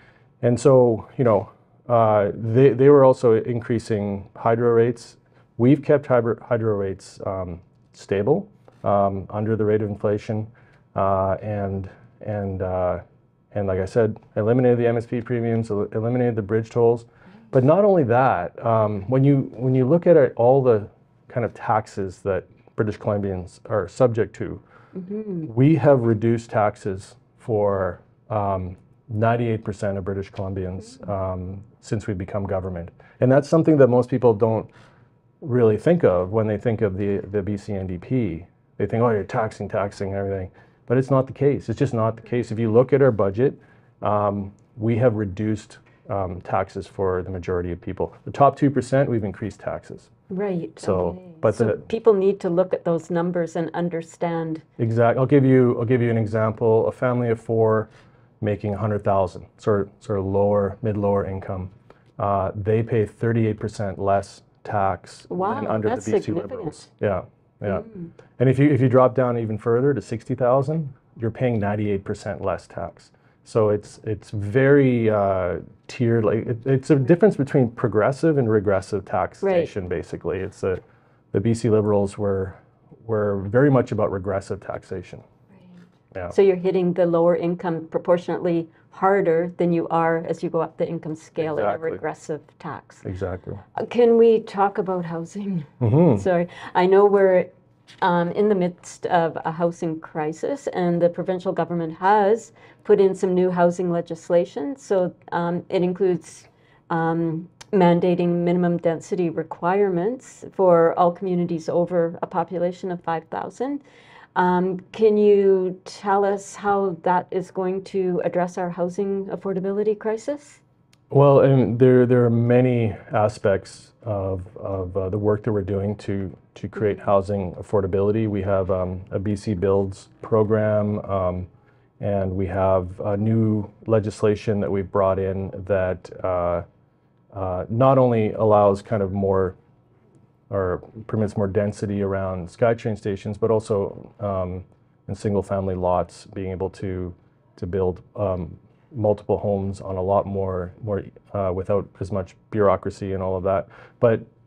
and so, you know, uh, they, they were also increasing hydro rates. We've kept hydro, hydro rates um, stable um, under the rate of inflation, uh, and and uh, and like I said, eliminated the MSP premiums, el- eliminated the bridge tolls. But not only that, um, when you when you look at it, all the kind of taxes that British Columbians are subject to, we have reduced taxes for um, 98% of British Columbians um, since we've become government. And that's something that most people don't really think of when they think of the, the BC NDP. They think, oh, you're taxing, taxing, and everything. But it's not the case. It's just not the case. If you look at our budget, um, we have reduced um, taxes for the majority of people. The top 2%, we've increased taxes. Right. So, okay. but So the- people need to look at those numbers and understand. Exactly. I'll give you. I'll give you an example. A family of four, making a hundred thousand, sort of, sort of lower, mid lower income, uh, they pay thirty-eight percent less tax Wow, than under the BC. Liberals. Yeah, yeah. And if you if you drop down even further to sixty thousand, you're paying ninety-eight percent less tax. So it's it's very uh, tiered. Like it, it's a difference between progressive and regressive taxation. Basically, it's a the BC Liberals were were very much about regressive taxation. Yeah. So you're hitting the lower income proportionately harder than you are as you go up the income scale in a regressive tax. Exactly. Uh, Can we talk about housing? hmm Sorry, I know we're um, in the midst of a housing crisis, and the provincial government has put in some new housing legislation. So um, it includes um, mandating minimum density requirements for all communities over a population of 5,000. Um, can you tell us how that is going to address our housing affordability crisis? Well, and there there are many aspects of, of uh, the work that we're doing to to create housing affordability. We have um, a BC Builds program, um, and we have uh, new legislation that we've brought in that uh, uh, not only allows kind of more or permits more density around SkyTrain stations, but also um, in single-family lots, being able to to build um, multiple homes on a lot more more uh, without as much bureaucracy and all of that. But